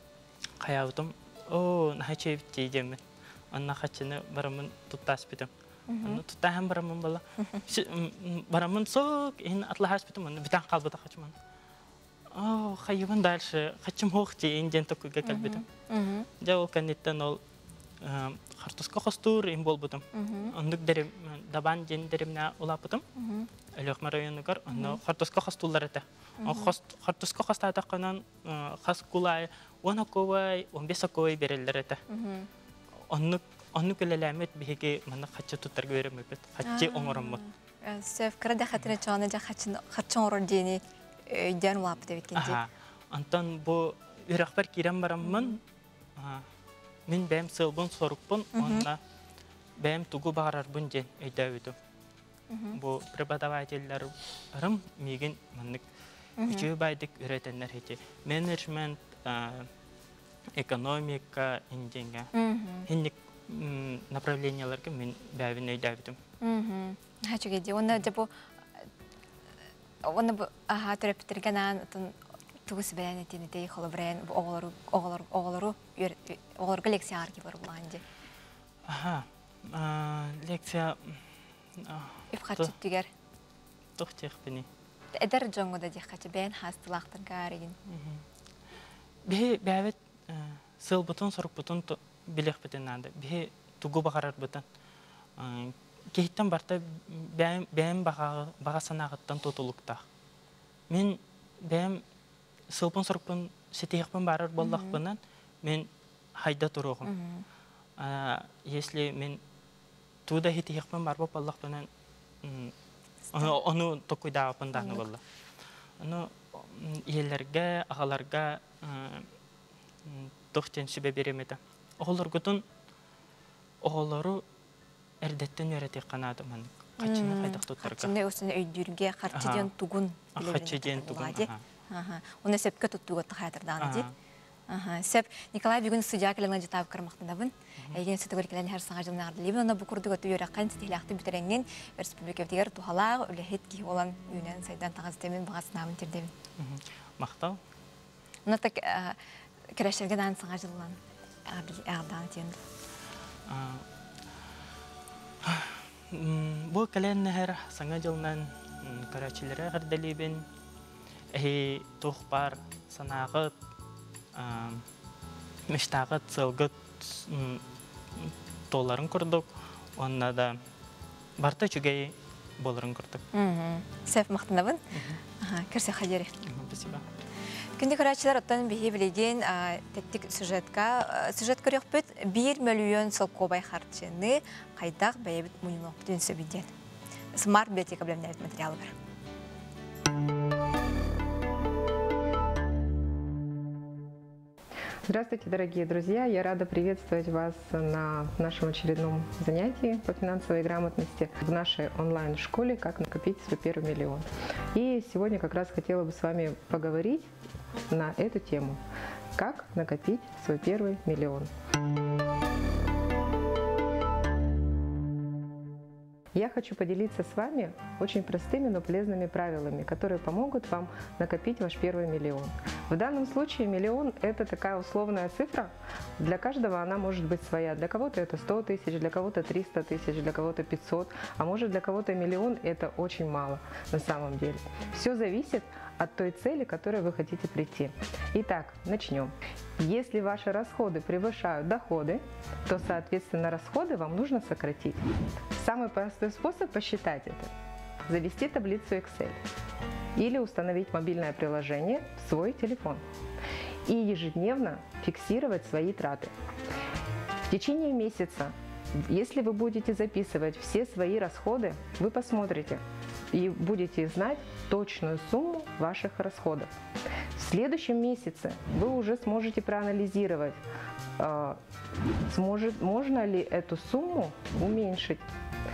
каябытым. О, нахачы тейдемен. Анна хачыны барамын туттас битем. Аны туттаһам барамын бала. Барамын сок, ин атлахас битем, аны битан калбыта хачман. О, хайыбын дальше. Хачым хох ти инден токуга калбитем. Ja ол кәннеттен ол хартуска хостур им бол бутым. Ондук дерем дабан ден деремне улапытым. Элехма районугар онно хартуска хостулар эте. Хартуска хоста таққанан хас кулай он аковай, он бес аковай берелер эте. Оннук оннук элелемет биһиги мана хачы туттарга беремепет. Хачы оңороммут. Сөв кірді хатыны чоғаны жа хатчын орор дейіні өйден улапы деп еткенде. Аха. Антон бу үрәхбәр кирәм бараммын. Мин бәм сылбын сорукпын, онна бәм тугу барар бун ден өйдәвүдү. Бу преподавательләр рым мигин маннык үчү байдык өйрәтәннәр хете. Менеджмент, экономика инденге. Хинник направленияларга мен бәвин өйдәвүдүм. Хачуге де. Онна жа бұл оны бу аха төрөптергенан отун тугус бәян этини тей холо брен оголору оголору оголору оголорга лекция арги бар буланди Ага. а, Лекция ифхат түгер тохтех бини. эдер жоңго да дихкачы бәян хастылактыр гаригин Бе бәвет сыл бутун сорок бутун билех битен нанда. Бе тугу багарар бутун. Кейттен барта бәм бага санагыттан тотулукта. Мен бәм сылпын сорокпын сетехпын барар боллакпынан мен хайда турогум. А, если мен туда хитехпын бар боллакпынан оны токуйдагапын даны болла. Аны иелерге, агаларга тохтен сүбе беремеді. Оғылыргутун оғылыру әрдеттен өрете қанады мен. Қачыны қайдақ тұттарға. Хачыны өсін өйдүрге харчыден тугун Хачыден тугун. Аха. Оны сөпкө туттуга тахаятырдан ди. Аха. Сөп Николай бүгүн судья келен житап кырмактандабын. Эген сөтөгөр келен һәр саңа жылны ардылыбын. Оны бу курдуга түйөрө кан стилякты битеренген республика тигер тухалаг үлехет ки olan үйнен сайдан тагыз темен багасынабын тирдебин. Мақтау. Оны так керештерге дан саңа жылдан ардан тиен. Бу келен нәһәр саңа жылнан көрәчиләре гәрдәлибен. Эһи тухпар санагыт мештагыт сылгыт толарын көрдік. Онна да барта чүгей боларын көрдік. Сәп мақтанабын. Кірсе хадері. Спасибо. Кенди карачылар оттан бихи билеген а, теттик сюжетка а, сюжет көрөкпөт 1 миллион солкобай харчыны кайдак бәйбит муйнок бүтүн сөбүден. Смарт биотека белән материалы бар. Здравствуйте, дорогие друзья! Я рада приветствовать вас на нашем очередном занятии по финансовой грамотности в нашей онлайн-школе «Как накопить свой первый миллион». И сегодня как раз хотела бы с вами поговорить на эту тему «Как накопить свой первый миллион». Я хочу поделиться с вами очень простыми, но полезными правилами, которые помогут вам накопить ваш первый миллион. В данном случае миллион – это такая условная цифра. Для каждого она может быть своя. Для кого-то это 100 тысяч, для кого-то 300 тысяч, для кого-то 500, а может для кого-то миллион – это очень мало на самом деле. Все зависит от той цели, к которой вы хотите прийти. Итак, начнем. Если ваши расходы превышают доходы, то, соответственно, расходы вам нужно сократить. Самый простой способ посчитать это – завести таблицу Excel или установить мобильное приложение в свой телефон и ежедневно фиксировать свои траты. В течение месяца, если вы будете записывать все свои расходы, вы посмотрите и будете знать точную сумму ваших расходов. В следующем месяце вы уже сможете проанализировать, э, сможет, можно ли эту сумму уменьшить,